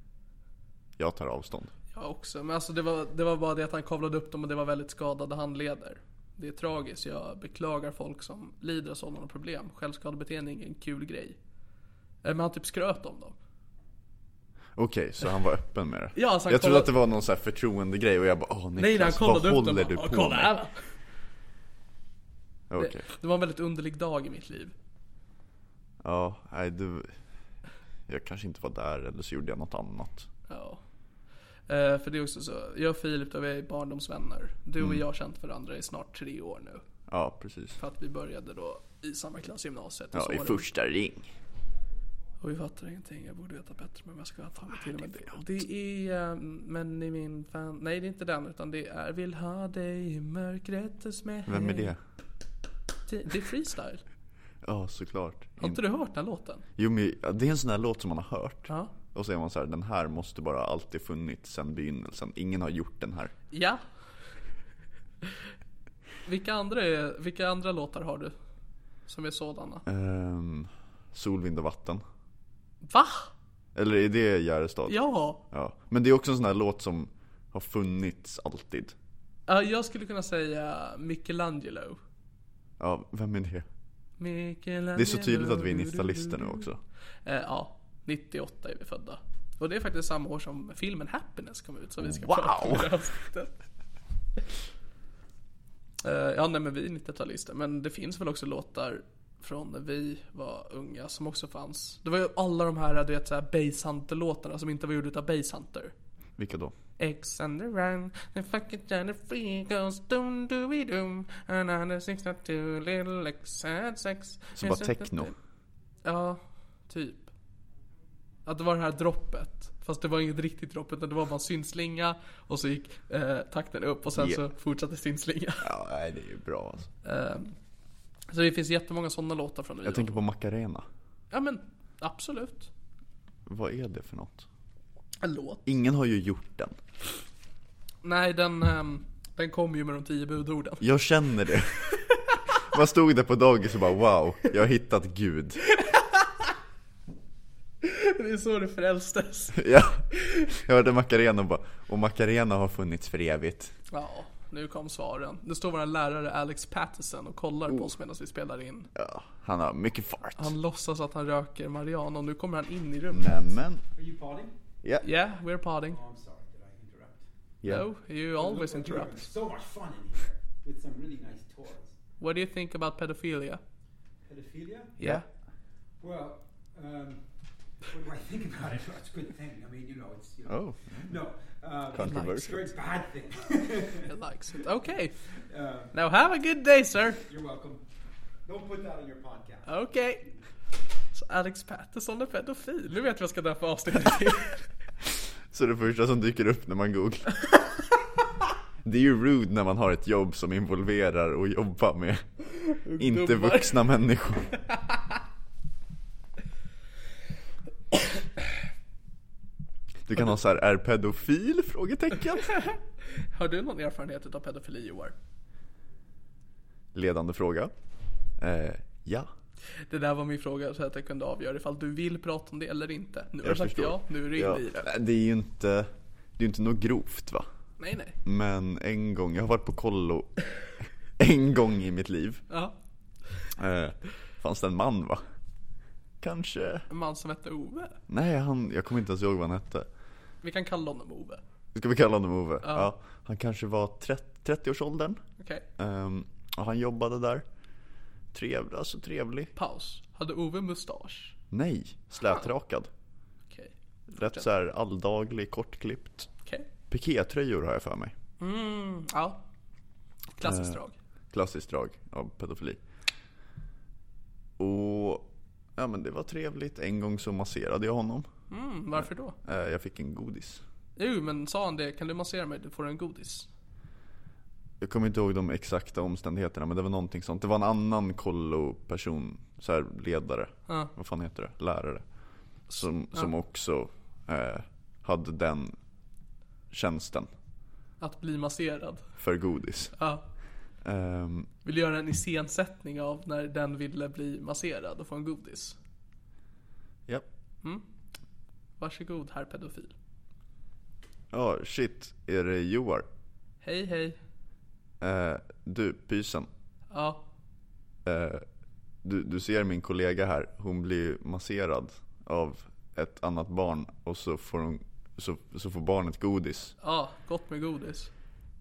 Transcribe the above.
Jag tar avstånd. Jag också. Men alltså det var, det var bara det att han kavlade upp dem och det var väldigt skadade handleder. Det är tragiskt. Jag beklagar folk som lider av sådana problem. Självskadebeteende är ingen kul grej. Eh, Men han typ skröt om dem. Okej, så han var öppen med det? Ja, alltså han jag trodde kollade- att det var någon så här förtroendegrej och jag bara åh Nej, när han Niklas, vad kollade upp dem. håller han du bara, på kolla här med? va. Okej, Det, det var en väldigt underlig dag i mitt liv. ja, nej du... Jag kanske inte var där eller så gjorde jag något annat. Ja. Eh, för det är också så, jag och Filip då, vi är barndomsvänner. Du Mm. och jag har känt varandra i snart tre år nu. Ja, precis. För att vi började då i samma klass i gymnasiet. och så Ja, i var det- första ring. Och vi fattar ingenting, jag borde veta bättre men jag ska ta mig till med det. Det är, eh, men i min fan... Nej det är inte den utan det är Vill ha dig i mörkret hos mig. Vem är det? Det det är freestyle. Ja, såklart. Har inte du hört den låten? Jo men ja, det är en sån här låt som man har hört. Ja. Och så är man så här, den här måste bara alltid funnits sedan begynnelsen. Ingen har gjort den här. Ja. Vilka andra, är, vilka andra låtar har du? Som är sådana? Ehm, sol, vind och vatten. Va? Eller är det Gärestad? Ja! ja. Men det är också en sån här låt som har funnits alltid. Ja, jag skulle kunna säga Michelangelo. Ja, vem är det? Michelangelo. Det är så tydligt att vi är nissalister nu också. Eh, ja, 98 är vi födda. Och det är faktiskt samma år som filmen Happiness kom ut som vi ska Wow! prata om i det här avsnittet. Eh, Ja, nej men vi är 90-talister. Men det finns väl också låtar från när vi var unga som också fanns. Det var ju alla de här, du vet såhär basshunter-låtarna som inte var gjorda utav basshunter. Vilka då? X on the run, the fucking Johnny Free goes doom dooby doom Another 62 little X had sex Så bara techno. Ja, typ. Att det var det här droppet. Fast det var inget riktigt dropp utan det var bara en synslinga och så gick eh, takten upp och sen Yeah. så fortsatte synslinga. Ja, nej, det är ju bra alltså. Ehm, så det finns jättemånga sådana låtar från Jag tänker på Macarena. Ja men absolut. Vad är det för något? En låt. Ingen har ju gjort den. Nej den, ehm, den kom ju med de tio budorden. Jag känner det. Man stod där på dagis och bara wow, jag har hittat Gud. det är så det frälstes. Ja, jag hörde Macarena och bara, och Macarena har funnits för evigt. Ja, nu kom svaren. Det står vår lärare Alex Patterson och kollar på oss medan vi spelar in. Oh. Ja, han har mycket fart. Han låtsas att han röker Mariana och nu kommer han in i rummet. Nämen. Are you parting? Ja, Yeah, we're partying. Oh, I'm sorry, did I interrupt? ja. No, you always interrupt. So much fun in here with some really nice toys. What do you think about pedophilia? Pedophilia? Yeah. Well, um, what do I think about it? Well, it's a good thing. I mean, you know, it's you know, Oh, no, um, it's a controversial. very bad thing. He likes it. Okay. um, Now have a good day, sir. you're welcome. Don't put that on your podcast. Okay. Så Alex Patterson är pedofil. Nu vet jag vad jag ska döpa avsnittet till. Så det första som dyker upp när man googlar. Det är ju rude när man har ett jobb som involverar och jobbar med inte Ungdomar. vuxna människor. Du kan ha så här, är pedofil? Frågetecken. Har du någon erfarenhet utav pedofili Joar? Ledande fråga. Eh, ja. Det där var min fråga så att jag kunde avgöra ifall du vill prata om det eller inte. Nu har du sagt förstår. ja, nu är du inne Ja. Eh, i det. Det är ju inte, det är ju inte något grovt va? Nej, nej. Men en gång, jag har varit på kollo en gång i mitt liv. Ja. Eh, fanns det en man va? Kanske? En man som hette Ove. Nej, han, jag kommer inte ens ihåg vad han hette. Vi kan kalla honom Ove. Ska vi kalla honom Ove? Ja. han kanske var 30, 30-årsåldern. Okej. Ehm, Och han jobbade där. Trevlig, alltså trevlig. Paus. Hade Ove mustasch? Nej, slätrakad. Okej. Rätt så här alldaglig, kortklippt. Okej. Pikétröjor har jag för mig. Mm, ja. Klassiskt drag. Klassiskt drag av pedofili. Och ja men det var trevligt. En gång så masserade jag honom. Mm, varför då? Eh, Jag fick en godis. Jo, men sa han det? Kan du massera mig? Du får en godis. Jag kommer inte ihåg de exakta omständigheterna men det var någonting sånt. Det var en annan kollo-person, så här ledare. Ja. Vad fan heter det? Lärare. Som, som också eh, hade den tjänsten Att bli masserad. för godis. Ja. Ehm, Vill göra en iscensättning av när den ville bli masserad och få en godis. ja. Varsågod herr pedofil. Ja, shit. Är det Joar? Hej hej. Eh, du, pysen. Ja. Eh, du, du ser min kollega här. Hon blir masserad av ett annat barn och så får, hon, så, så får barnet godis. Ja, gott med godis.